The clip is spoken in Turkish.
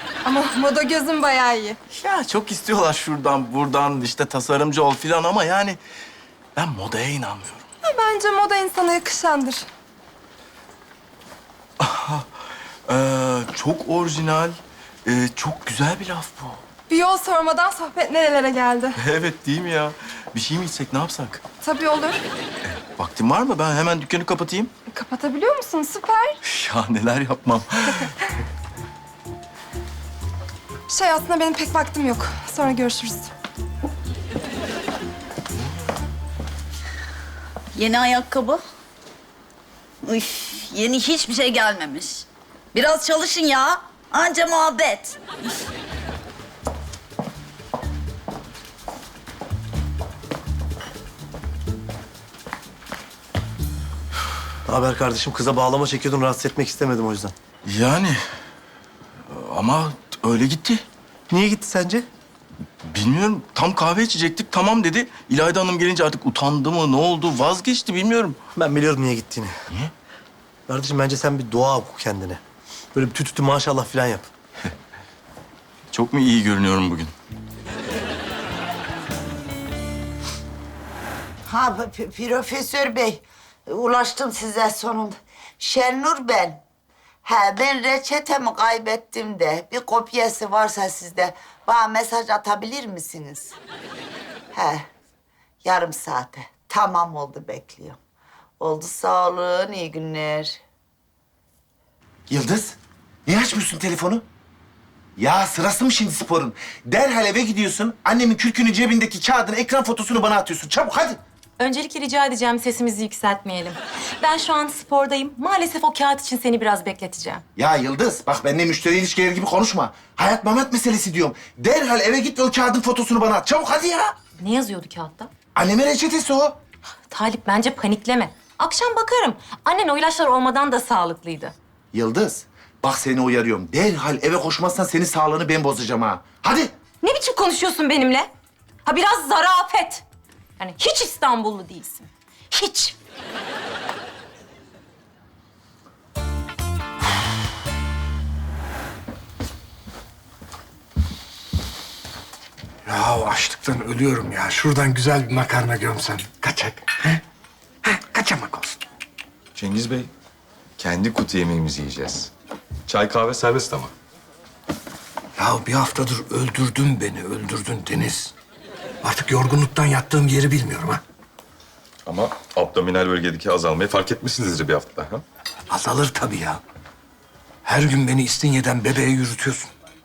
Ama moda gözüm bayağı iyi. Ya çok istiyorlar şuradan buradan işte tasarımcı ol filan ama yani ben modaya inanmıyorum. Ha, Bence moda insana yakışandır. Ee, çok orijinal, ee, çok güzel bir laf bu. Bir yol sormadan sohbet nerelere geldi. Evet değil mi ya? Bir şey mi içsek ne yapsak? Tabii olur. Vaktin var mı? Ben hemen dükkanı kapatayım. Kapatabiliyor musun? Süper. Ya neler yapmam. Şey aslında benim pek vaktim yok. Sonra görüşürüz. Yeni ayakkabı. Üf, yeni hiçbir şey gelmemiş. Biraz çalışın ya. Anca muhabbet. Ne haber kardeşim? Kıza bağlama çekiyordun. Rahatsız etmek istemedim o yüzden. Yani ama öyle gitti. Niye gitti sence? Bilmiyorum. Tam kahve içecektik. Tamam dedi. İlayda Hanım gelince artık utandı mı? Ne oldu? Vazgeçti bilmiyorum. Ben biliyorum niye gittiğini. Niye? Kardeşim bence sen bir dua oku kendine. Böyle bir tütütü maşallah falan yap. Çok mu iyi görünüyorum bugün? Ha P- Profesör Bey, ulaştım size sonunda. Şenur ben. He ben reçetemi kaybettim de bir kopyası varsa sizde bana mesaj atabilir misiniz? He yarım saate. Tamam oldu bekliyorum. Oldu sağ olun iyi günler. Yıldız, niye açmıyorsun telefonu? Ya sırası mı şimdi sporun? Derhal eve gidiyorsun, annemin kürkünün cebindeki kağıdın ekran fotosunu bana atıyorsun. Çabuk hadi. Öncelikle rica edeceğim sesimizi yükseltmeyelim. Ben şu an spordayım. Maalesef o kağıt için seni biraz bekleteceğim. Ya Yıldız, bak benimle müşteri ilişkileri gibi konuşma. Hayat mamat meselesi diyorum. Derhal eve git ve o kağıdın fotosunu bana at. Çabuk hadi ya. Ne yazıyordu kağıtta? Annemin reçetesi o. Talip bence panikleme. Akşam bakarım. Annen o ilaçlar olmadan da sağlıklıydı. Yıldız, bak seni uyarıyorum. Derhal eve koşmazsan senin sağlığını ben bozacağım ha. Hadi. Ne biçim konuşuyorsun benimle? Ha biraz zarafet. Yani hiç İstanbullu değilsin. Hiç. Ya açlıktan ölüyorum ya. Şuradan güzel bir makarna gömsen. Kaçak. He? He, kaçamak olsun. Cengiz Bey, kendi kutu yemeğimizi yiyeceğiz. Çay kahve serbest ama. Ya bir haftadır öldürdün beni, öldürdün Deniz. Artık yorgunluktan yattığım yeri bilmiyorum ha. Ama abdominal bölgedeki azalmayı fark etmişsinizdir bir haftada. Ha? Azalır tabii ya. Her gün beni İstinye'den bebeğe yürütüyorsun.